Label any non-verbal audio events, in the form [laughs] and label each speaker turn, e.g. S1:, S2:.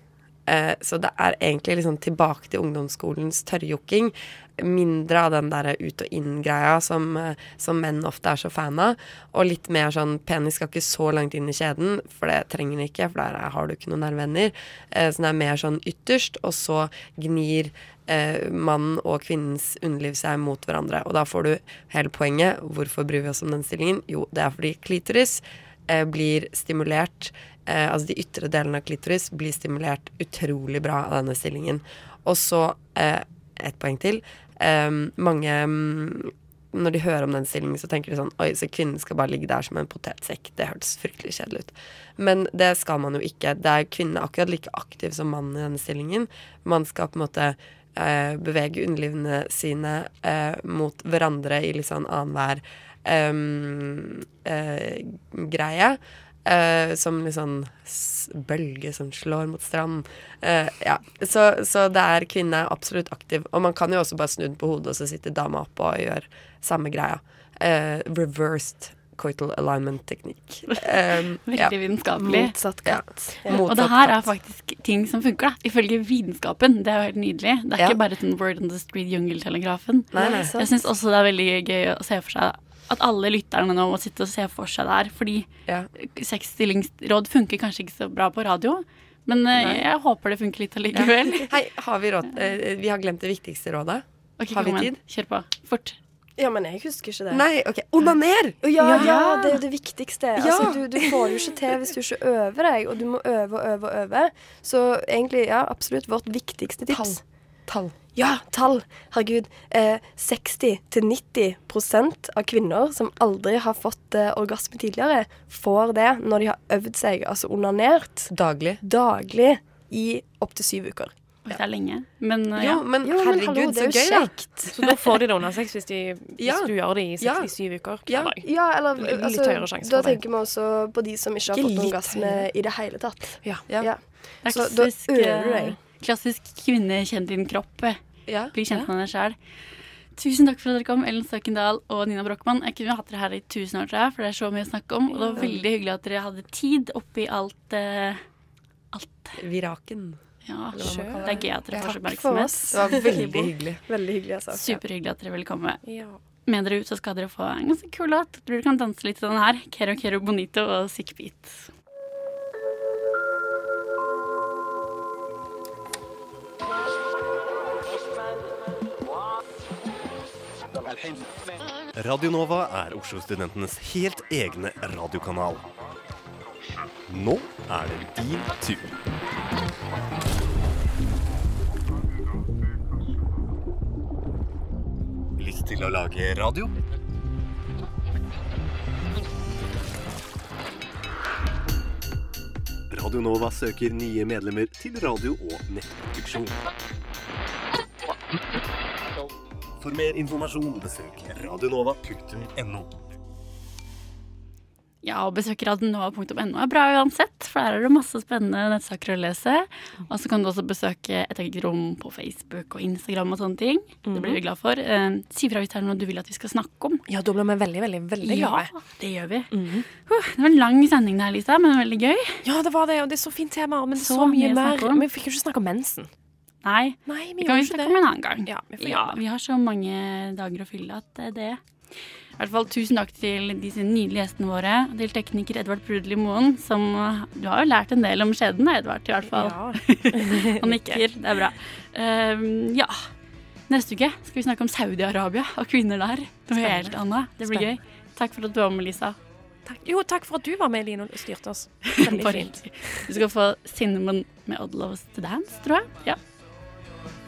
S1: Eh, så det er egentlig liksom tilbake til ungdomsskolens tørrjokking. Mindre av den der ut-og-inn-greia som, eh, som menn ofte er så fan av. Og litt mer sånn penis skal ikke så langt inn i kjeden, for det trenger den ikke, for der er- har du ikke noen nerveender. Eh, så den er mer sånn ytterst, og så gnir eh, mannen og kvinnens underliv seg mot hverandre. Og da får du hele poenget. Hvorfor bryr vi oss om den stillingen? Jo, det er fordi klitoris eh, blir stimulert eh, Altså de ytre delene av klitoris blir stimulert utrolig bra av denne stillingen. Og så eh, et poeng til. Eh, mange um, når de hører om den stillingen, så tenker de sånn Oi, så kvinnen skal bare ligge der som en potetsekk. Det hørtes fryktelig kjedelig ut. Men det skal man jo ikke. Det er kvinnen akkurat like aktiv som mannen i denne stillingen. Man skal på en måte eh, bevege underlivene sine eh, mot hverandre i litt sånn annenhver eh, greie. Eh, som litt sånn bølge som slår mot strand. Uh, ja. så, så det er kvinne er absolutt aktiv. Og man kan jo også bare snu den på hodet, og så sitter dama oppå og gjør samme greia. Uh, reversed coital alignment-teknikk. Um, [laughs] ja.
S2: Veldig vitenskapelig.
S3: Motsatt
S1: Ja.
S3: katt.
S2: Og det her er faktisk ting som funker, da. Ifølge vitenskapen. Det er jo helt nydelig. Det er
S1: Ja.
S2: ikke bare sånn Word on the Street Jungeltelegrafen. Jeg syns også det er veldig gøy å se for seg at alle lytterne nå må sitte og se for seg det her. Fordi
S1: Ja.
S2: sexstillingsråd funker kanskje ikke så bra på radio. Men uh, jeg håper det funker litt allikevel. [laughs]
S1: Hei, har vi råd? Uh, vi har glemt det viktigste rådet.
S2: Okay,
S1: Har vi tid?
S2: Kjør på. Fort.
S3: Ja, men jeg husker ikke det.
S1: Nei, OK. Onaner!
S3: Ja, ja,
S2: Ja.
S3: det er jo det viktigste.
S1: Ja.
S3: Altså, du, du får jo ikke til hvis du ikke øver deg, og du må øve og øve og øve. Så egentlig, ja, absolutt vårt viktigste tips.
S1: Tall.
S3: Ja, tall. Herregud. Eh, 60-90% av kvinner som aldri har fått eh, orgasme tidligere, får det når de har øvd seg, altså onanert,
S1: Daglig.
S3: daglig i opptil syv uker.
S2: Ja. det er lenge. Men ja.
S1: Jo, men
S3: Jo, men
S1: herregud,
S3: hallo, det er jo
S1: gøy, da.
S3: kjekt.
S4: Så da får de det under sex hvis, de, [laughs] hvis
S1: Ja.
S4: du gjør det i
S1: Ja.
S4: 67 uker
S1: Ja.
S4: dag.
S3: Ja, eller
S4: Litt
S3: altså,
S4: høyere sjanse
S3: Da
S4: for det.
S3: tenker vi også på de som ikke har fått orgasme i det hele tatt.
S4: Ja.
S1: Ja.
S3: Ja. Så da øver du deg.
S2: Klassisk kvinne kjent din kropp.
S1: Ja.
S2: Bli kjent med deg sjæl. Tusen takk for at dere kom, Ellen Støkendal og Nina Brochmann. Jeg kunne hatt dere her i tusen år, tror jeg, for det er så mye å snakke om. Og det var veldig hyggelig at dere hadde tid oppi alt eh, Alt.
S1: Viraken.
S2: Ja, det er gøy at dere får så oppmerksomhet.
S1: Det var veldig [laughs] hyggelig.
S3: Veldig hyggelig, altså.
S2: Superhyggelig at dere ville komme.
S4: Ja.
S2: Med dere ut så skal dere få en ganske kul låt. Tror dere kan danse litt til den her. Kero Kero Bonito og Sick Beat.
S5: Radio Nova er Oslo-studentenes helt egne radiokanal. Nå er det din tur. Lyst til å lage radio? Radio Nova søker nye medlemmer til radio- og nettproduksjon. For mer informasjon besøk radionova.no.
S2: Ja, og besøk radionova.no er bra uansett, for der er det masse spennende nettsaker å lese. Og så kan du også besøke Et eget rom på Facebook og Instagram og sånne ting. Det blir vi glad for. Eh, si fra hvis det er noe du vil at vi skal snakke om.
S4: Ja, da blir vi veldig, veldig, veldig
S2: Ja, det gjør vi. Huh, det var en lang sending der, Lisa, men veldig gøy.
S4: Ja, det var det, og det er så fint tema, men så,
S2: Så
S4: mye
S2: mye
S4: mer. Vi fikk jo ikke snakke om mensen.
S2: Nei,
S4: Nei, vi
S2: det kan vi snakke om en annen gang.
S4: Ja, vi
S2: Ja, vi har så mange dager å fylle at det er det. I hvert fall Tusen takk til disse nydelige gjestene våre. Til tekniker Edvard Prudelig Moen. som uh, Du har jo lært en del om skjeden, Edvard, i hvert fall.
S4: Ja. [laughs]
S2: Han nikker. Det er bra. Um, ja. Neste uke skal vi snakke om Saudi-Arabia og kvinner der. Noe helt annet. Det blir
S4: Spennende.
S2: gøy. Takk for at du var med, Lisa.
S4: Takk. Jo, takk for at du var med, Line, og styrte oss. [laughs] Veldig fint.
S2: Du skal få Cinnamon med Odd Loves to Dance, tror jeg. Ja.